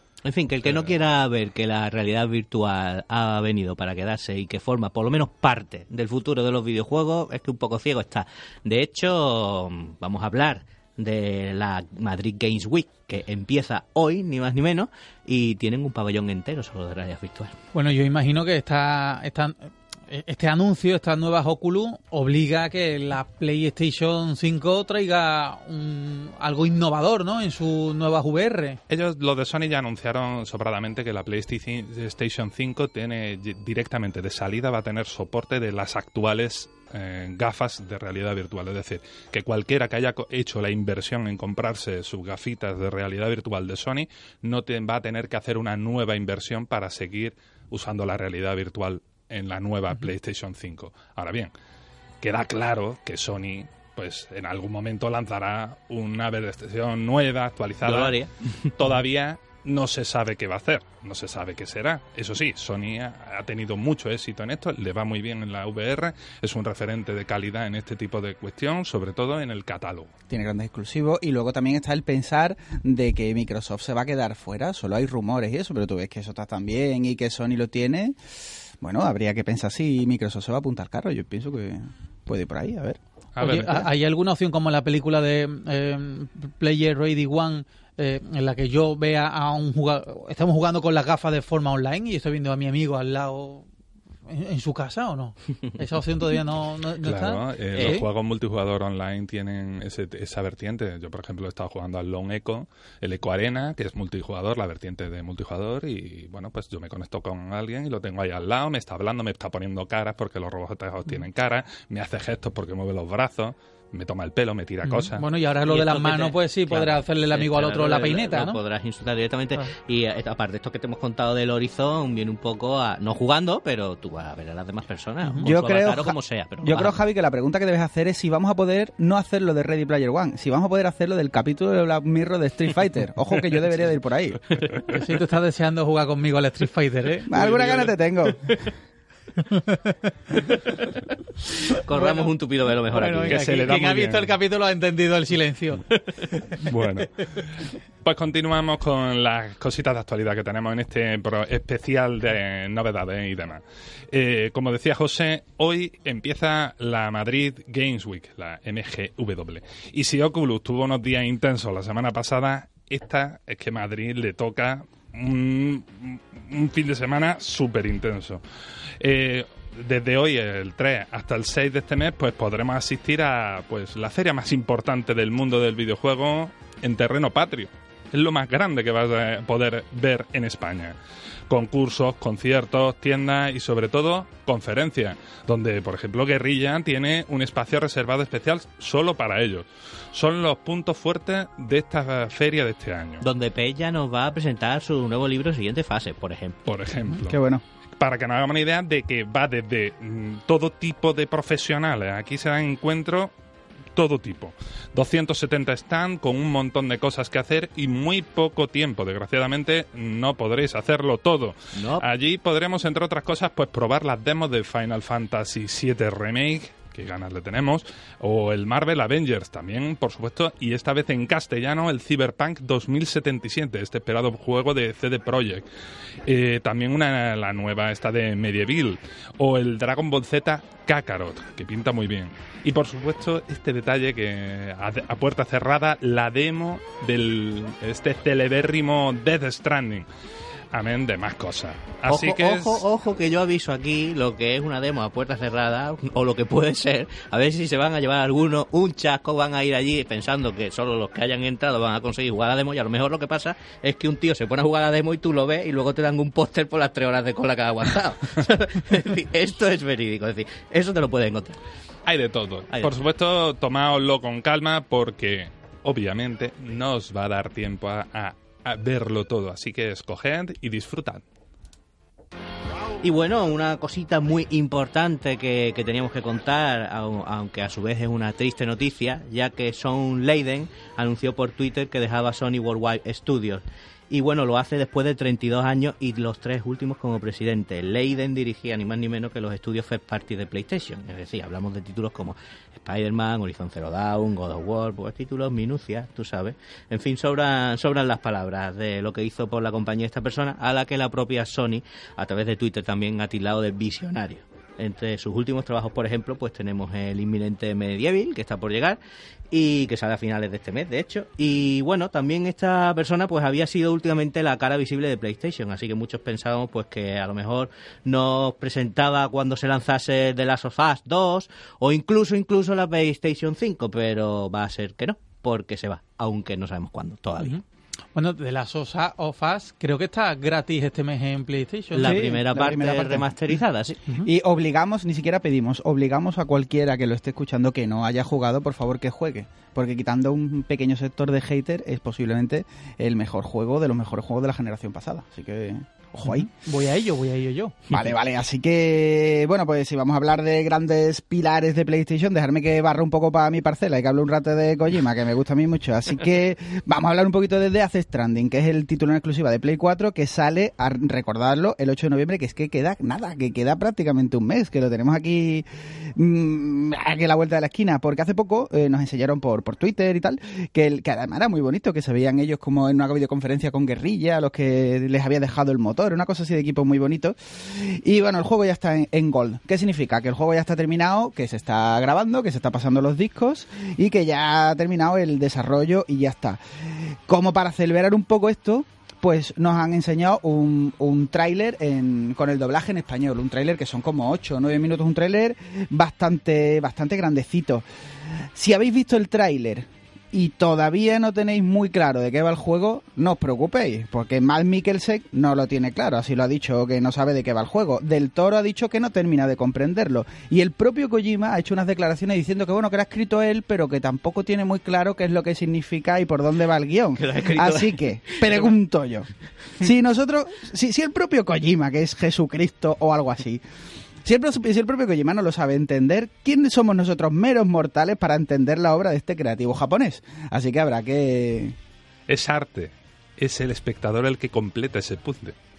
En fin, que el que no quiera ver que la realidad virtual ha venido para quedarse y que forma por lo menos parte del futuro de los videojuegos, es que un poco ciego está. De hecho, vamos a hablar de la Madrid Games Week, que empieza hoy, ni más ni menos, y tienen un pabellón entero solo de realidad virtual. Bueno, yo imagino que esta, esta- este anuncio, estas nuevas Oculus, obliga a que la PlayStation 5 traiga un- algo innovador ¿no? en sus nuevas VR. Ellos, los de Sony, ya anunciaron sobradamente que la PlayStation 5 tiene directamente de salida va a tener soporte de las actuales eh, gafas de realidad virtual. Es decir, que cualquiera que haya hecho la inversión en comprarse sus gafitas de realidad virtual de Sony no va a tener que hacer una nueva inversión para seguir usando la realidad virtual en la nueva PlayStation 5. Ahora bien, queda claro que Sony pues en algún momento lanzará una versión nueva, actualizada. Todavía no se sabe qué va a hacer, no se sabe qué será. Eso sí, Sony ha ha tenido mucho éxito en esto, le va muy bien en la VR, es un referente de calidad en este tipo de cuestión, sobre todo en el catálogo. Tiene grandes exclusivos y luego también está el pensar de que Microsoft se va a quedar fuera. Solo hay rumores y eso, pero tú ves que eso está tan bien y que Sony lo tiene. Bueno, habría que pensar si Microsoft se va a apuntar al carro. Yo pienso que puede ir por ahí, a ver. A Oye, ver, ¿ha- ¿hay alguna opción como la película de eh, Player Ready One eh, en la que yo vea a un jugador, estamos jugando con las gafas de forma online y estoy viendo a mi amigo al lado en, en su casa o no? Esa opción todavía no, no- no Claro, está. eh, los juegos multijugador online tienen ese- esa vertiente. Yo, por ejemplo, he estado jugando al Lone Echo, el Eco Arena, que es multijugador, la vertiente de multijugador, y bueno, pues yo me conecto con alguien y lo tengo ahí al lado, me está hablando, me está poniendo caras porque los robots tienen cara, me hace gestos porque mueve los brazos, me toma el pelo, me tira cosas. Bueno, y ahora lo Y de las manos, te- pues sí, claro, podrá hacerle el amigo al otro la peineta, lo ¿no? podrás insultar directamente. Claro. Y eh, aparte, esto que te hemos contado del Horizon viene un poco a. No jugando, pero tú vas a ver a las demás personas. Yo creo, avatar o Ja- como sea. Pero yo creo, a- Javi, que la pregunta que debes hacer es si vamos a poder no hacerlo de Ready Player One, si vamos a poder hacerlo del capítulo de Black Mirror de Street Fighter. Ojo que yo debería de ir por ahí. Que sí, tú estás deseando jugar conmigo al Street Fighter, ¿eh? Alguna gana te tengo. Corramos Bueno. un tupido velo mejor Bueno, aquí. venga, que se le da quien ha visto bien. el capítulo ha entendido el silencio. Bueno, pues continuamos con las cositas de actualidad que tenemos en este especial de novedades y demás. Eh, como decía José, hoy empieza la Madrid Games Week, la MGW. Y si Oculus tuvo unos días intensos la semana pasada, esta es que Madrid le toca un, fin de semana súper intenso. Eh, desde hoy, el 3 hasta el 6 de este mes, pues podremos asistir a pues la feria más importante del mundo del videojuego en terreno patrio. Es lo más grande que vas a poder ver en España. Concursos, conciertos, tiendas y sobre todo conferencias, donde por ejemplo Guerrilla tiene un espacio reservado especial solo para ellos. Son los puntos fuertes de esta feria de este año. Donde Pella nos va a presentar su nuevo libro Siguiente Fase, por ejemplo. Por ejemplo. Qué bueno. para que nos hagamos una idea de que va desde mm, todo tipo de profesionales. Aquí se dan encuentro todo tipo. 270 stand con un montón de cosas que hacer y muy poco tiempo. Desgraciadamente no podréis hacerlo todo. No. Allí podremos, entre otras cosas, pues probar las demos de Final Fantasy VII Remake, que ganas le tenemos, o el Marvel Avengers también, por supuesto, y esta vez en castellano el Cyberpunk 2077, este esperado juego de CD Projekt. Eh, también una, la nueva esta de Medieval, o el Dragon Ball Z Kakarot, que pinta muy bien. Y por supuesto, este detalle que a, a puerta cerrada, la demo del este celebérrimo Death Stranding. Amén de más cosas. Así ojo, que es- ojo, ojo, que yo aviso aquí lo que es una demo a puerta cerrada, o lo que puede ser, a ver si se van a llevar algunos un chasco, van a ir allí pensando que solo los que hayan entrado van a conseguir jugar a la demo, y a lo mejor lo que pasa es que un tío se pone a jugar a la demo y tú lo ves y luego te dan un póster por las tres horas de cola que ha aguantado. Es decir, Esto es verídico, es decir, eso te lo puedes encontrar. Hay de todo. Hay de Por todo. supuesto, tomáoslo con calma porque obviamente no os va a dar tiempo a, a- a verlo todo. Así que escoged y disfrutad. Y bueno, una cosita muy importante que, que teníamos que contar, au- aunque a su vez es una triste noticia, ya que Sean Leiden anunció por Twitter que dejaba Sony Worldwide Studios. Y bueno, lo hace después de 32 años y los tres últimos como presidente. Leiden dirigía ni más ni menos que los estudios first party de PlayStation. Es decir, hablamos de títulos como Spider-Man, Horizon Zero Dawn, God of War, pues títulos minucias, tú sabes. En fin, sobran, sobran las palabras de lo que hizo por la compañía esta persona, a la que la propia Sony, a través de Twitter también ha tildado de visionario. Entre sus últimos trabajos, por ejemplo, pues tenemos el inminente Medieval, que está por llegar, y que sale a finales de este mes, de hecho. Y bueno, también esta persona pues había sido últimamente la cara visible de PlayStation, así que muchos pensábamos pues que a lo mejor nos presentaba cuando se lanzase The Last of Us 2 o incluso incluso la PlayStation 5, pero va a ser que no, porque se va, aunque no sabemos cuándo todavía. Bueno, de las OSA of Us, creo que está gratis este mes en PlayStation. La, Sí, primera, la parte primera parte. remasterizada, sí. Y obligamos, ni siquiera pedimos, obligamos a cualquiera que lo esté escuchando que no haya jugado, por favor que juegue. Porque quitando un pequeño sector de hater, es posiblemente el mejor juego de los mejores juegos de la generación pasada. Así que, ojo ahí. Voy a ello, voy a ello yo. Vale, vale, así que, bueno, pues si vamos a hablar de grandes pilares de PlayStation, dejarme que barra un poco para mi parcela y que hable un rato de Kojima, que me gusta a mí mucho. Así que vamos a hablar un poquito de Death Stranding, que es el título en exclusiva de Play 4, que sale, a recordarlo, el 8 de noviembre, que es que queda nada, que queda prácticamente un mes, que lo tenemos aquí, mm, aquí a la vuelta de la esquina, porque hace poco eh, nos enseñaron por, por Twitter y tal, que, el, que además era muy bonito, que se veían ellos como en una videoconferencia con guerrilla, a los que les había dejado el motor, una cosa así de equipo muy bonito. Y bueno, el juego ya está en, Gold. ¿Qué significa? Que el juego ya está terminado, que se está grabando, que se está pasando los discos y que ya ha terminado el desarrollo y ya está. Como para celebrar un poco esto, pues nos han enseñado un, un tráiler con el doblaje en español, un tráiler que son como 8 o 9 minutos, un tráiler bastante, bastante grandecito. Si habéis visto el tráiler y todavía no tenéis muy claro de qué va el juego, no os preocupéis, porque Mal Mikkelsen no lo tiene claro, así lo ha dicho que no sabe de qué va el juego. Del Toro ha dicho que no termina de comprenderlo. Y el propio Kojima ha hecho unas declaraciones diciendo que bueno, que lo ha escrito él, pero que tampoco tiene muy claro qué es lo que significa y por dónde va el guion. Que Así que, pregunto yo, si nosotros, si, si el propio Kojima, que es Jesucristo o algo así, si el, el propio Kojima no lo sabe entender, ¿quiénes somos nosotros meros mortales para entender la obra de este creativo japonés? Así que habrá que... Es arte. Es el espectador el que completa ese puzzle.